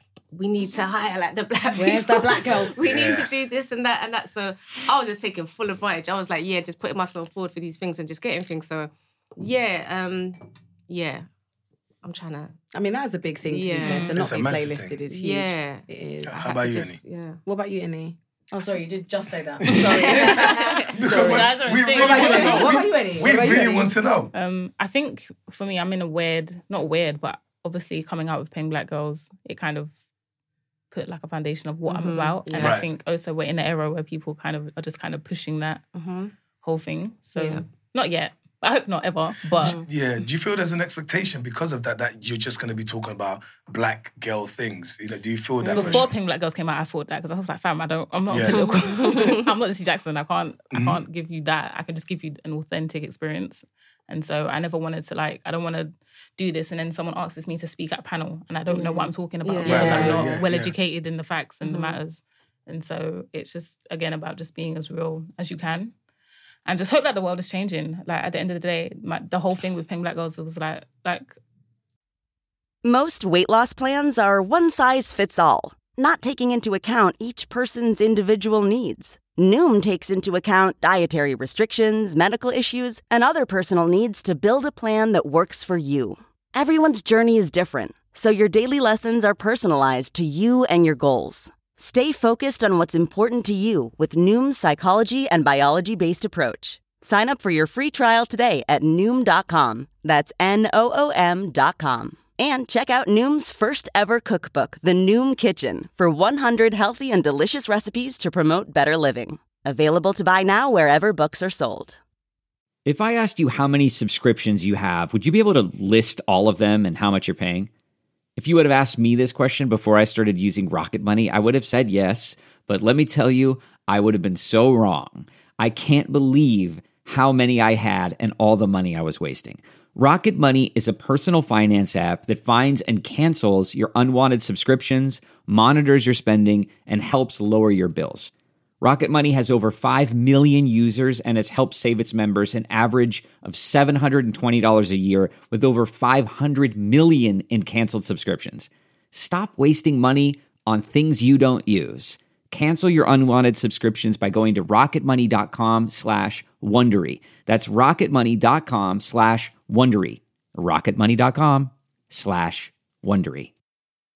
we need to hire like the black. Where's people. the black girls? we need to do this and that and that. So I was just taking full advantage. I was like, yeah, just putting myself forward for these things and just getting things. So yeah, um, yeah. I'm trying to. I mean, that is a big thing to Yeah. be fair. To It's not a be massive playlisted thing. Uh, is huge. Yeah. It is. I How had about to you, just, Yeah. What about you, Annie? Oh, sorry, you did just say that. That's what I'm we saying. really What about wanna you? know. What We- about you, Eddie? We What about you, really Eddie? want to know. Um, I think for me, I'm in a weird, not weird, but obviously coming out with Pink Black Girls, it kind of put like a foundation of what I'm about. And Right. I think also we're in an era where people kind of are just kind of pushing that Mm-hmm. whole thing. So not yet. I hope not ever. But Yeah. Do you feel there's an expectation because of that that you're just going to be talking about black girl things? You know, do you feel that before pressure? Pink Black Girls came out, I thought that because I was like, fam, I don't, I'm not Yeah. Mm-hmm. political. I'm not Jesse Jackson. I can't, I can't give you that. I can just give you an authentic experience. And so I never wanted to like, I don't want to do this. And then someone asks me to speak at a panel and I don't know what I'm talking about because Right, I'm right, not yeah, well yeah. educated in the facts and the matters. And so it's just, again, about just being as real as you can. And just hope that the world is changing. Like at the end of the day, my, the whole thing with Pink Black Girls was like, like Most weight loss plans are one size fits all, not taking into account each person's individual needs. Noom takes into account dietary restrictions, medical issues, and other personal needs to build a plan that works for you. Everyone's journey is different, so your daily lessons are personalized to you and your goals. Stay focused on what's important to you with Noom's psychology and biology based approach. Sign up for your free trial today at Noom.com. That's N O O M.com. And check out Noom's first ever cookbook, The Noom Kitchen, for 100 healthy and delicious recipes to promote better living. Available to buy now wherever books are sold. If I asked you how many subscriptions you have, would you be able to list all of them and how much you're paying? If you would have asked me this question before I started using Rocket Money, I would have said yes. But let me tell you, I would have been so wrong. I can't believe how many I had and all the money I was wasting. Rocket Money is a personal finance app that finds and cancels your unwanted subscriptions, monitors your spending, and helps lower your bills. Rocket Money has over 5 million users and has helped save its members an average of $720 a year with over 500 million in canceled subscriptions. Stop wasting money on things you don't use. Cancel your unwanted subscriptions by going to rocketmoney.com slash Wondery. That's rocketmoney.com slash Wondery. rocketmoney.com slash Wondery.